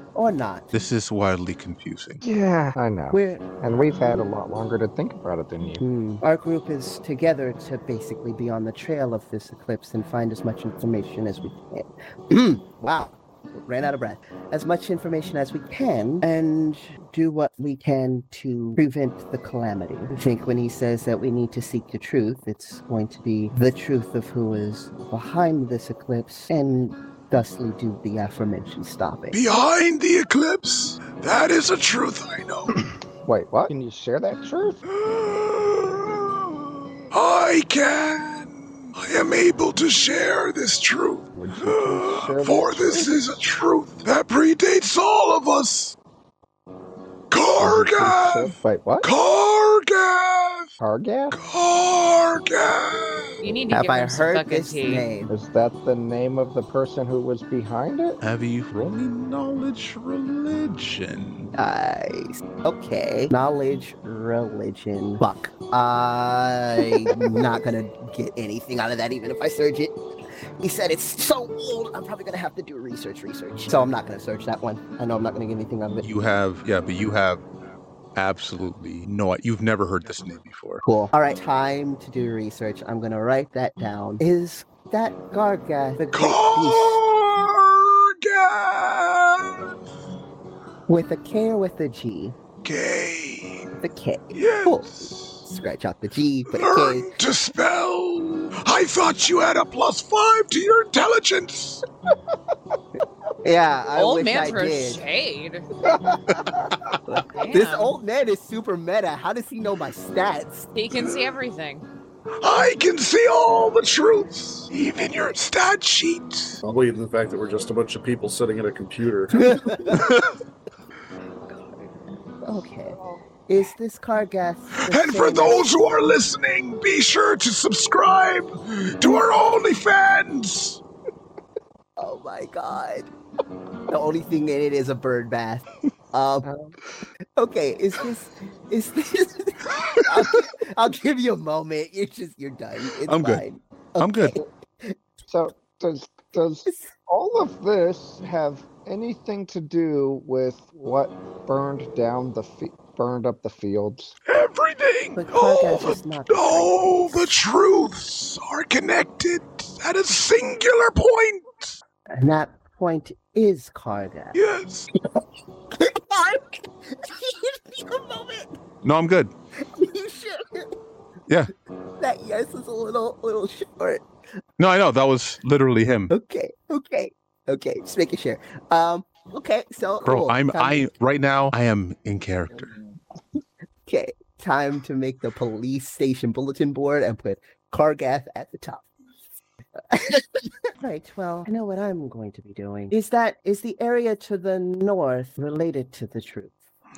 Or not. This is wildly confusing. Yeah, I know. We're, and we've had a lot longer to think about it than you. hmm, our group is together to basically be on the trail of this eclipse and find as much information as we can. wow. Ran out of breath. As much information as we can and do what we can to prevent the calamity. I think when he says that we need to seek the truth, it's going to be the truth of who is behind this eclipse and thusly do the aforementioned stopping. Behind the eclipse? That is a truth I know. Wait, what? Can you share that truth? I can. I am able to share this truth. Would you please share that For this truth? is a truth that predates all of us. Would you please share- Kargath! Wait, what? Kargath! Targath? Kargath! You need to Have give I him some heard fucking this tea. name? Is that the name of the person who was behind it? Abby, roll me knowledge religion. Nice. Okay. Knowledge, religion. Fuck. I'm not gonna get anything out of that even if I search it. He said it's so old, I'm probably gonna have to do research, research. So I'm not gonna search that one. I know I'm not gonna get anything out of it. You have, yeah, but you have absolutely no. You've never heard this name before. Cool. All right, time to do research. I'm gonna write that down. Is that Gargath the great beast Kargath! with a K or with a G? Gay. The K. Cool. Yes. Scratch out the G, put a K. Learn to spell. I thought you had a plus five to your intelligence. Yeah, I Old wish I man throws did. shade. This Damn. old man is super meta. How does he know my stats? He can see everything. I can see all the truths, even your stat sheet. Probably in the fact that we're just a bunch of people sitting at a computer. Okay. Is this Cargath? the And for same those who are listening, be sure to subscribe to our OnlyFans. as- Oh my god. The only thing in it is a bird bath. Um, okay, is this is this I'll, gi- I'll give you a moment. You're just you're done. It's I'm good. fine. I'm good. Okay. So does does all of this have anything to do with what burned down the fe- burned up the fields? Everything. But All Oh. Cargath the, is not all the truths are connected at a singular point. And that point is Cargath. Yes. Mark! give me a moment. No, I'm good. You sure? Yeah. That yes is a little little short. No, I know that was literally him. Okay, okay, okay. Just making sure. Um, okay, so Bro, cool. I'm Time- I right now. I am in character. okay. Time to make the police station bulletin board and put Cargath at the top. right. Well, I know what I'm going to be doing. Is that is the area to the north related to the truth?